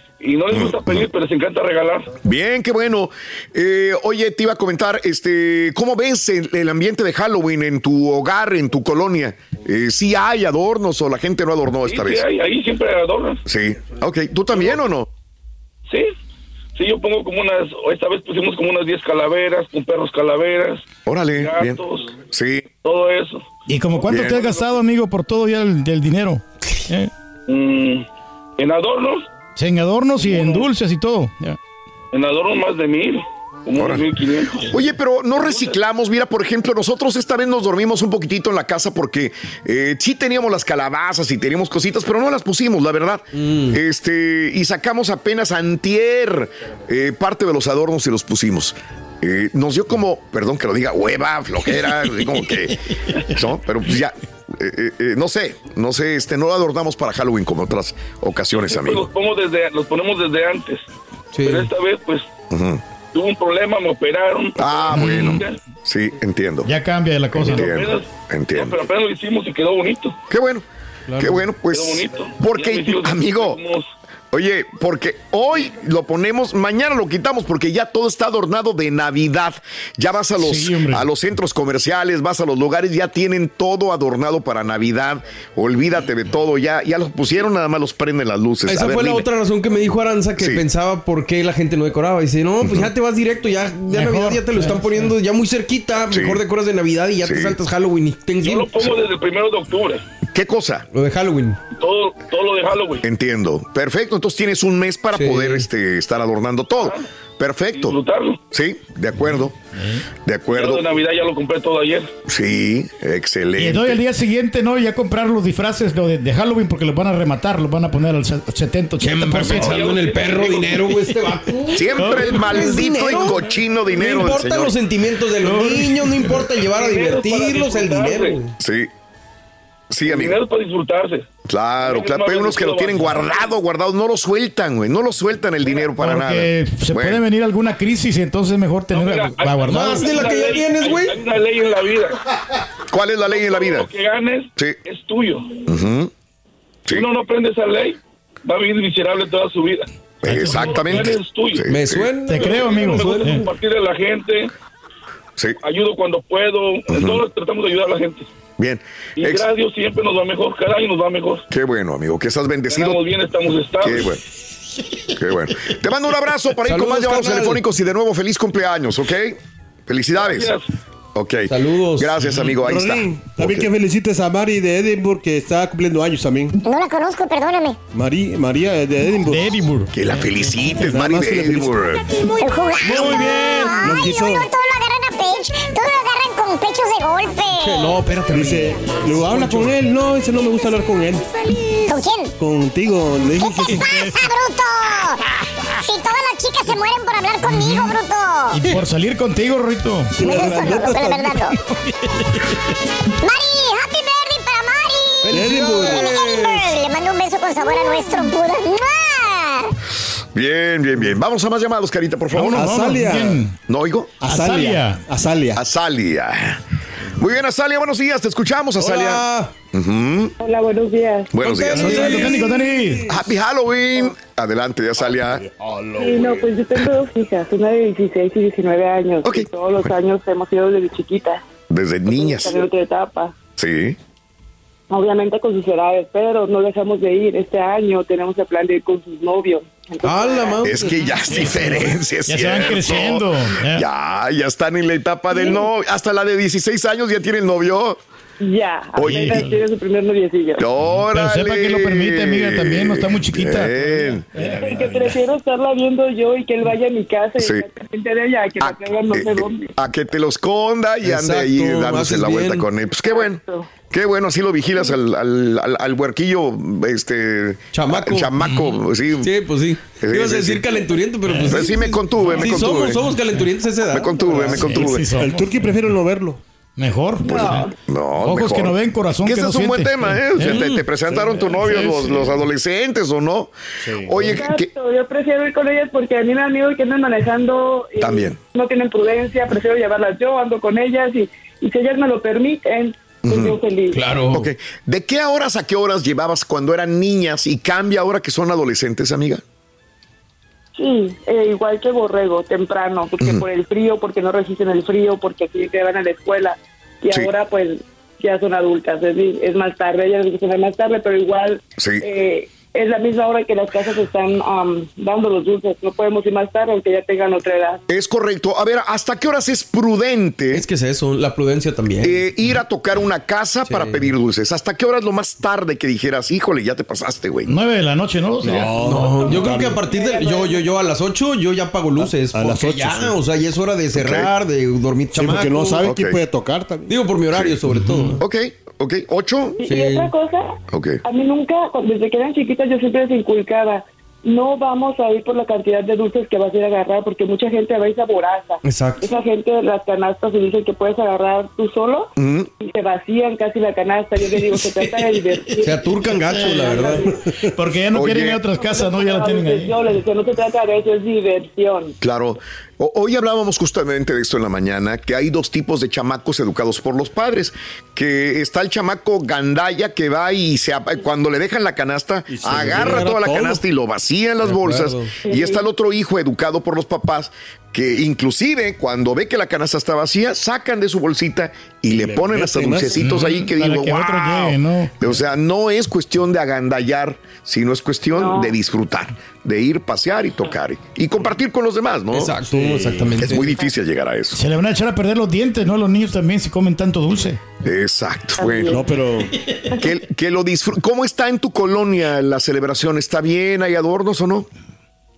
y no les gusta pedir, pero les encanta regalar. Bien, qué bueno. Eh, oye, te iba a comentar, este, ¿cómo ves el, el ambiente de Halloween en tu hogar, en tu colonia? Eh, ¿Sí hay adornos o la gente no adornó Sí, esta sí, vez? ahí, ahí siempre adornan. Sí. Ok, ¿tú también o no? Sí. Sí, yo pongo como unas, esta vez pusimos como unas 10 calaveras, con perros calaveras, Órale, bien. gatos, Sí. todo eso. ¿Y como cuánto Bien. te has gastado, amigo, por todo ya el, del dinero? Eh, Mm, en adornos, En adornos y en dulces y todo. Ya. en adornos más de mil, como unos Órale. 1500. Oye, pero no reciclamos. Mira, por ejemplo, nosotros esta vez nos dormimos un poquitito en la casa porque eh, sí teníamos las calabazas y teníamos cositas, pero no las pusimos, la verdad. Este, y sacamos apenas antier eh, parte de los adornos y los pusimos. Eh, nos dio como, perdón que lo diga, hueva, flojera, así como que, ¿no? Pero pues ya, eh, eh, eh, no sé, no sé, este, no lo adornamos para Halloween como otras ocasiones, Pues los, amigo. pongo desde, los ponemos desde antes. Sí. Pero esta vez, pues, tuve un problema, me operaron. Ah, bueno, sí, entiendo. Ya cambia la cosa. ¿no? Entiendo. Apenas- entiendo. no, pero apenas lo hicimos y quedó bonito. Qué bueno. Qué bueno, pues. Quedó bonito. Ya Porque, mis hijos amigo, hicimos- oye, porque hoy lo ponemos, mañana lo quitamos, porque ya todo está adornado de Navidad. Ya vas a los, Sí, hombre. a los centros comerciales, vas a los lugares, ya tienen todo adornado para Navidad. Olvídate de todo, ya, ya los pusieron, nada más los prenden las luces. Esa A ver, fue la dime. otra razón que me dijo Aranza que Sí. pensaba por qué la gente no decoraba. Dice, no, pues ya te vas directo, ya, ya Mejor. Navidad ya te lo están poniendo ya muy cerquita, Sí. mejor decoras de Navidad y ya Sí. te saltas Halloween y Yo lo Thanksgiving. pongo desde el primero de octubre. ¿Qué cosa? Lo de Halloween. Todo, todo lo de Halloween. Entiendo. Perfecto, entonces tienes un mes para Sí. poder este, estar adornando todo. Perfecto. Disfrutarlo. Sí, de acuerdo. De Ya acuerdo. de Navidad ya lo compré todo ayer. Sí, Y doy el excelente. día siguiente, ¿no? Ya comprar los disfraces lo de, de Halloween porque los van a rematar, los van a poner al se- 70, 80%. Pensando en el perro dinero, güey, este vato. Siempre el maldito y dinero. cochino dinero No del importan señor. los sentimientos de los niños, no importa llevar a Dinero para divertirlos, el disfrutarse. dinero. güey. Sí. Sí, eh. El amigo. dinero es para disfrutarse. Claro, Es claro. más Pero hay unos que lo tienen beneficioso. guardado, guardado. No lo sueltan, güey. No lo sueltan el dinero para nada. Porque se Bueno. puede venir alguna crisis y entonces mejor tener a guardar. más Ah, de la Hay una que ya ley- tienes, hay- güey. Hay una ley en la vida. ¿Cuál es la ley en la vida? Lo que ganes Sí. es tuyo. Ujú. Si uno no aprende esa ley, va a vivir miserable toda su vida. Exactamente. Lo que ganes es tuyo. Sí, Me sí. suena. Te creo, amigo. Me gusta Sí. compartir a la gente. Sí. Ayudo cuando puedo. Todos tratamos de ayudar a la gente. Bien. Y Ex- gracias a Dios siempre nos va mejor. Cada año nos va mejor. Qué bueno, amigo. Que estás bendecido. Estamos bien, estamos Qué estables. bueno. Qué bueno. Te mando un abrazo para ir con Saludos, más llamados carnal. telefónicos y de nuevo feliz cumpleaños, ¿ok? Felicidades. Gracias. Ok. Saludos. Gracias, amigo. Ahí está. Rorín, También que felicites a Mari de Edinburgh que está cumpliendo años también. No la conozco, perdóname. Mari, María de Edinburgh. De Edinburgh. Que la felicites, Nada Mari más que de la felicite. Edinburgh. Muy bien. Lo Ay, quiso. no, no, todos lo agarran a pecho. Todos lo agarran con pechos de golpe. No, espérate. Dice, ¿lo habla con él? No, dice, no me gusta hablar con él. ¿Con quién? Contigo, le dije que ¿Qué sí. pasa, bruto? Si todas las chicas se mueren por hablar conmigo, bruto. Y por salir contigo, Rito. Me gusta, Las loco, la grandotas verdad, no. Mari, happy birthday para Mari. Edinburgh. Le mando un beso con sabor a nuestro Buda. ¡Mua! Bien, bien, bien. Vamos a más llamados, Carita, por favor. Vámonos, vámonos. Azalia. Bien. ¿No oigo? Azalia. Azalia. Azalia. Muy bien, Azalia. Buenos días. Te escuchamos, Azalia. Hola. Hola, buenos días. Buenos días. Contento. Azalia. Saludos, Técnico Dani. Happy Halloween. Adelante, ya salía. Sí, no, pues yo tengo dos hijas, una de 16 y 19 años. Ok. y todos los años hemos ido desde chiquitas. Desde niñas. En otra etapa. Sí. Obviamente con sus edades, pero no dejamos de ir. Este año tenemos el plan de ir con sus novios. Entonces, Ah, A la madre. Es que ya es diferencia, es Ya se van cierto. creciendo. Ya. Ya, ya están en la etapa del no. Hasta la de 16 años ya tiene el novio. ya, Oye. apenas tiene su primer noviecillo. Órale. Eh. Pero sepa que lo permite, amiga, también, no está muy chiquita. Bien. Es que prefiero estarla viendo yo y que él vaya a mi casa y Sí. estar pendiente de ella, que A, la traigan no eh, sé dónde. a que te lo esconda y ande ahí Exacto, dándose haces la vuelta bien. con él. Pues qué bueno. Exacto. Qué bueno, así lo vigilas al, al, al, al huerquillo, este... Chamaco. al chamaco, sí. Sí, pues sí. Sí, Ibas sí, a decir sí. calenturiento, pero pues. Pero sí me contuve, me Sí, contuve. Somos, somos calenturientos a esa edad. Me contuve, me contuve. Sí, sí, El somos. turqui prefiero no verlo. Mejor. pues, Pues, No, Ojos mejor. que no ven, corazón que ese no es un buen siente. tema, ¿eh? O sea, te, te presentaron tu novio, Sí, los, sí. los adolescentes, ¿o no? Oye, que- Exacto, yo prefiero ir con ellas porque a mí me dan miedo que anden manejando. y También. No tienen prudencia, prefiero llevarlas yo, ando con ellas y, y si ellas me lo permiten, pues yo feliz. Claro. ok. ¿de qué horas a qué horas llevabas cuando eran niñas y cambia ahora que son adolescentes, amiga? Sí, eh, igual que borrego, temprano, porque por el frío, porque no resisten el frío, porque tienen que van a la escuela. Y Sí. ahora, pues, ya son adultas, es, decir, es más tarde, a ellas les gusta cenar más tarde, pero igual Sí. eh, es la misma hora que las casas están am, dando los dulces. No podemos ir más tarde, aunque ya tengan otra edad. Es correcto. A ver, ¿hasta qué horas es prudente Es que es eso, la prudencia también. eh, ir a tocar una casa para pedir dulces? ¿Hasta qué horas lo más tarde que dijeras, híjole, ya te pasaste, güey? Nueve de la noche, ¿no? No, yo creo que a partir de yo yo yo a las 8 yo ya pago luces, A- a las porque ocho, ya, sí. o sea, ya es hora de cerrar, de dormir Sí, porque no chamacos. sabe Ok. quién puede tocar también. Digo por mi horario sobre todo. Ok, ok, ocho. Y, Sí. y otra cosa, Ok. a mí nunca, cu- desde que eran chiquitas, yo siempre les inculcaba, no vamos a ir por la cantidad de dulces que vas a ir a agarrar, porque mucha gente va a ir saborosa. Exacto. Esa gente, las canastas, se dicen que puedes agarrar tú solo, y se vacían casi la canasta. Yo les digo, se trata de divertir. Se aturcan gacho, la verdad. Porque ya no Oye. quieren ir a otras casas, ¿no? Ya la tienen ahí. Yo les decía, no se trata de eso, es diversión. Claro. O- hoy hablábamos justamente de esto en la mañana, que hay dos tipos de chamacos educados por los padres, que está el chamaco gandaya que va y se, ap- cuando le dejan la canasta, agarra agarra toda la todo. canasta y lo vacía en las bolsas. Y está el otro hijo educado por los papás, que inclusive cuando ve que la canasta está vacía, sacan de su bolsita y le, ponen hasta meten más. dulcecitos ahí que Para digo, que otro "Guau". llegue, ¿no? O sea, no es cuestión de agandallar, sino es cuestión No. de disfrutar, de ir, pasear y tocar y- y compartir con los demás, ¿no? Exacto, exactamente. Es muy difícil llegar a eso. Se le van a echar a perder los dientes, ¿no? A los niños también si comen tanto dulce. Exacto. Bueno, No, pero que, que lo disfrute. ¿Cómo está en tu colonia la celebración? ¿Está bien? ¿Hay adornos o no?